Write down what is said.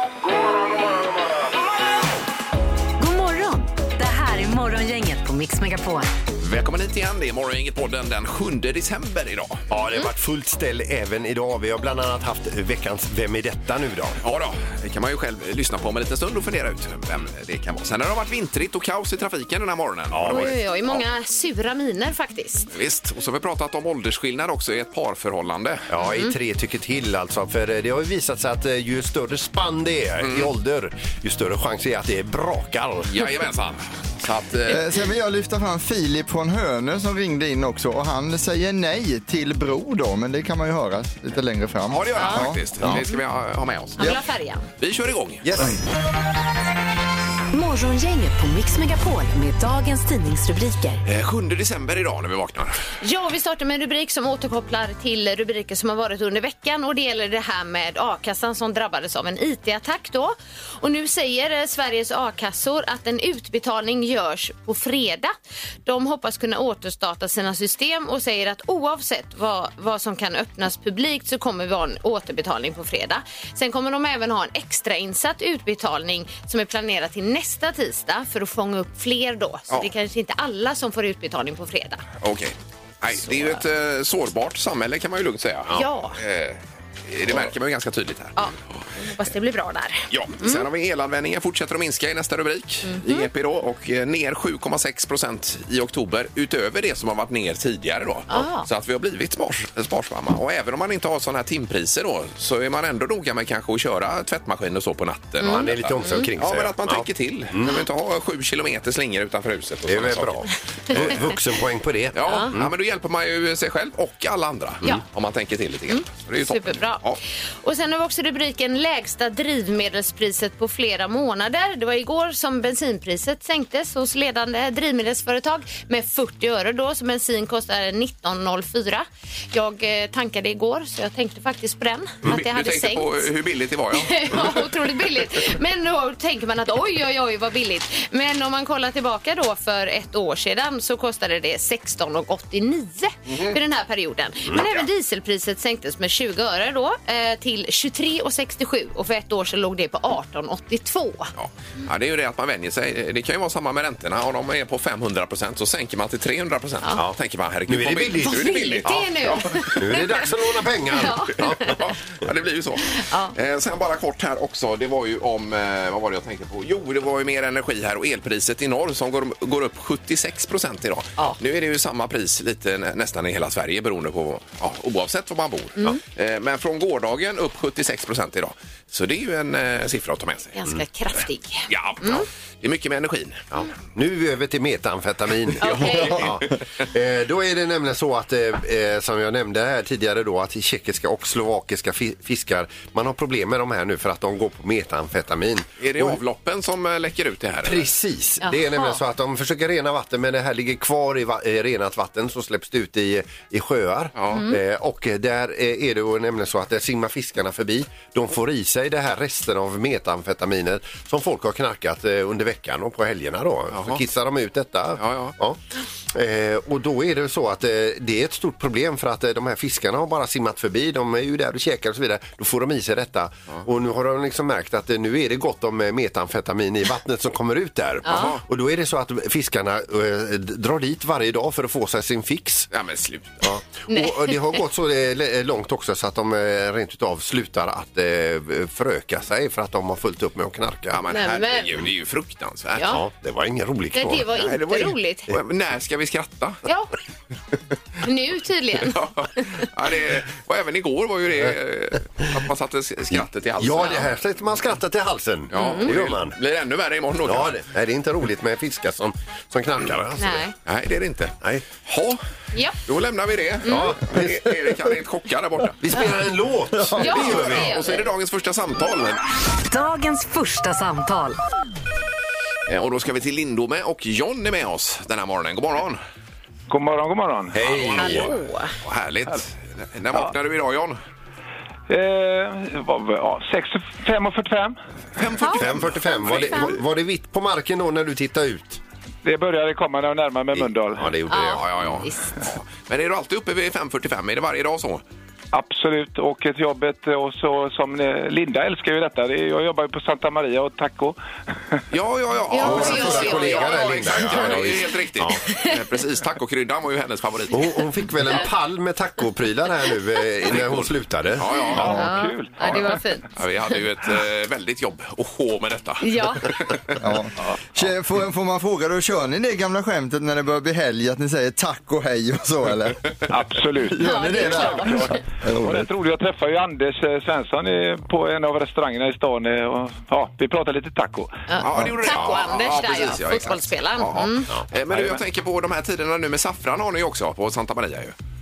God morgon, god morgon, god morgon. God morgon! Det här är Morgongänget på Mix Megapol. Välkommen hit igen. Det är Morgongänget-podden den 7 december idag. Ja, det har varit fullt ställ även idag. Vi har bland annat haft veckans Vem är detta nu då? Ja då, det kan man ju själv eh, lyssna på om en liten stund och fundera ut vem det kan vara. Sen har det varit vintrigt och kaos i trafiken den här morgonen. Ja, Oj, oj, oj. Många sura miner faktiskt. Visst, och så har vi pratat om åldersskillnad också i ett parförhållande. Ja, Mm. i tre tycker till alltså. För eh, det har ju visat sig att eh, ju större spann det är Mm. i ålder, ju större chans är att det brakar. Jajamensan. Så att, eh, Eh, Sen vill jag lyfta fram Filip från Hönö som ringde in också och han säger nej till bro då, men det kan man ju höra lite längre fram. ja, det gör han faktiskt. Det ska vi ha ha med oss. Han vill ha färjan. Vi kör igång. Yes. Morgongänget på Mix Megapol med dagens tidningsrubriker. Eh, 7 december idag när vi vaknar. Ja, vi startar med en rubrik som återkopplar till rubriker som har varit under veckan och det gäller det här med a-kassan som drabbades av en IT-attack då. Och nu säger eh, Sveriges a-kassor att en utbetalning görs på fredag. De hoppas kunna återstarta sina system och säger att oavsett vad, vad som kan öppnas publikt så kommer vi ha en återbetalning på fredag. Sen kommer de även ha en extra insatt utbetalning som är planerad till nästa tisdag för att fånga upp fler då. Så Ja. det är kanske inte alla som får utbetalning på fredag. Okej. Nej, det är ju ett eh, sårbart samhälle kan man ju lugnt säga. Ja. Eh, det märker man ju ganska tydligt här. Ja, hoppas det blir bra där. Ja, sen har vi elanvändningen fortsätter att minska i nästa rubrik Mhm. i GP då och eh, ner 7,6 procent i oktober utöver det som har varit ner tidigare då. Ah. Så att vi har blivit spars, sparsamma och även om man inte har sådana här timpriser då så är man ändå noga med kanske att köra tvättmaskin och så på natten. Och Man Mm. är lite omsorg kring sig. Mm. Ja, men att man tänker till. Man behöver inte ha sju kilometer slingor utanför huset. Och Det är såna väl saker. bra. Vu- Vuxenpoäng på det. Ja, ja, men då hjälper man ju sig själv och alla andra Ja. Mm. om man tänker till lite grann. Det är ju toppen. Superbra. Ja. Och sen har vi också rubriken lägsta drivmedelspriset på flera månader. Det var igår som bensinpriset sänktes hos ledande drivmedelsföretag med 40 öre då, så bensin kostar 19,04. Jag eh, tankade igår så jag tänkte faktiskt på den, att det Mm. du hade tänkte sänkts. på eh, hur billigt det var, ja. Ja, otroligt billigt. Men då tänker man att oj, oj, oj vad billigt. Men om man kollar tillbaka då för ett år sedan så kostade det 16,89 Mhm. för den här perioden. Mm, Men även dieselpriset sänktes med 20 öre då eh, till 23,67 och för ett år sedan låg det på 18,82. Ja. ja, det är ju det att man vänjer sig. Det kan ju vara samma med räntorna. Om de är på 500 procent så sänker man till 300 procent. Ja. tänker man, herregud. Nu är det vad billigt. Nu är det billigt. Det är nu. Nu är det dags att låna pengar. Ja. ja, det blir ju så. Eh, sen bara kort här också. Det var ju om, eh, vad var det jag tänkte på? Jo, det var ju mer energi här och elpriset i norr som går, går upp 76 procent idag. Ja. Nu är det ju samma pris lite nä- nästan i hela Sverige beroende på, ja, oavsett var man bor. Eh, men från gårdagen upp 76 procent idag. Så det är ju en eh, siffra att ta med sig. Ganska kraftig. Ja, ja. det är mycket med energin. Ja. Nu över till metamfetamin. Okej. Ja. Eh, Då är det nämligen så att, eh, eh, som jag nämnde här tidigare då, att tjeckiska och slovakiska fi- fiskar, man har problem med de här nu för att de går på metamfetamin. Är det Och- avloppen som eh, läcker ut det här? eller? Precis, det Jaha. är nämligen så att de försöker rena vatten men det här ligger kvar i va- eh, renat vatten så släpps det ut i, i sjöar. Ja. Mm. Eh, och där eh, är det ju nämligen så att där simmar fiskarna förbi. De får i sig det här resten av metamfetaminer som folk har knarkat eh, under veckan och på helgerna då. Jaha. Så kissar de ut detta. Ja, Ja. Eh, och då är det så att eh, det är ett stort problem för att eh, de här fiskarna har bara simmat förbi. De är ju där och käkar och så vidare. Då får de i sig detta. Och nu har de liksom märkt att eh, nu är det gott om eh, metamfetamin i vattnet som kommer ut där. Ja. Och då är det så att fiskarna eh, d- drar dit varje dag för att få sig sin fix. Ja, men sluta. Ja. Och eh, det har gått så eh, le- långt också så att de eh, rent utav slutar att eh, föröka sig för att de har fullt upp med att knarka. Ja, men Nej, men- herregud, det är ju fruktansvärt. Ja. Ja, det var ingen rolig Det, det knorr. var inte Nej, det var ju- roligt. Men När ska vi skratta? Ja, nu tydligen. Ja, det var, även igår var ju det eh, att man satte skrattet i halsen. Ja, det här släpper man skrattar till halsen. Mm. Ja, Det gör det man. blir ännu värre imorgon Ja, då. kanske. det, nej, det är inte roligt med fiskar som, som knarkar. Alltså. Nej. Nej, det är det inte. Nej. Ha, Ja. då lämnar vi det. Ja. E- Erik han är helt chockad där borta. Vi spelar en låt. Ja, det gör det gör vi. vi. Och så är det dagens första samtal. Dagens första samtal. Eh, Och då ska vi till Lindome och John är med oss den här morgonen. God morgon! God morgon, god morgon. Hej! Hallå. Vad härligt! N- När vaknade du idag John? Eh, vad, var- ja, 65 och 45. 5.45. 5.45. Var det, var det vitt på marken då när du tittade ut? Det började komma när jag närmade mig Mölndal. Ja, det gjorde det. Ja, ja, ja. visst. Ja. Men är du alltid uppe vid 5.45? Är det varje dag så? Absolut, och ett jobbet och så som eh, Linda älskar ju detta. Det är- Jag jobbar ju på Santa Maria och taco. Ja, ja, ja. Ja, vår just det. förra kollega där, Ja, Linda. exakt. Ja, Ja, det är visst. helt riktigt. Eh, Precis, tacokryddan var ju hennes favorit. Oh. Och Hon, hon fick väl en pall med tacoprylar här nu eh, när hon slutade. Ja, ja. Ja, kul! Ja, det var fint. Ja, vi hade ju ett eh, väldigt jobb oh, med detta. Ja. Ja. Tje- Får, får man fråga då, kör ni det gamla skämtet när det börjar bli helg att ni säger tack och hej och så eller? Absolut. Gör ni det? där? Och det tror jag. Jag träffade ju Anders eh, Svensson i- på en av restaurangerna i stan. eh, Och, ja, vi pratade lite taco. Ja, det gjorde det. Taco-Anders där, ja. exakt. Fotbollsspelaren. Ja, Mm. ja. Eh, Men du, jag tänker på de här tiderna nu med saffran har ni också på Santa Maria ju.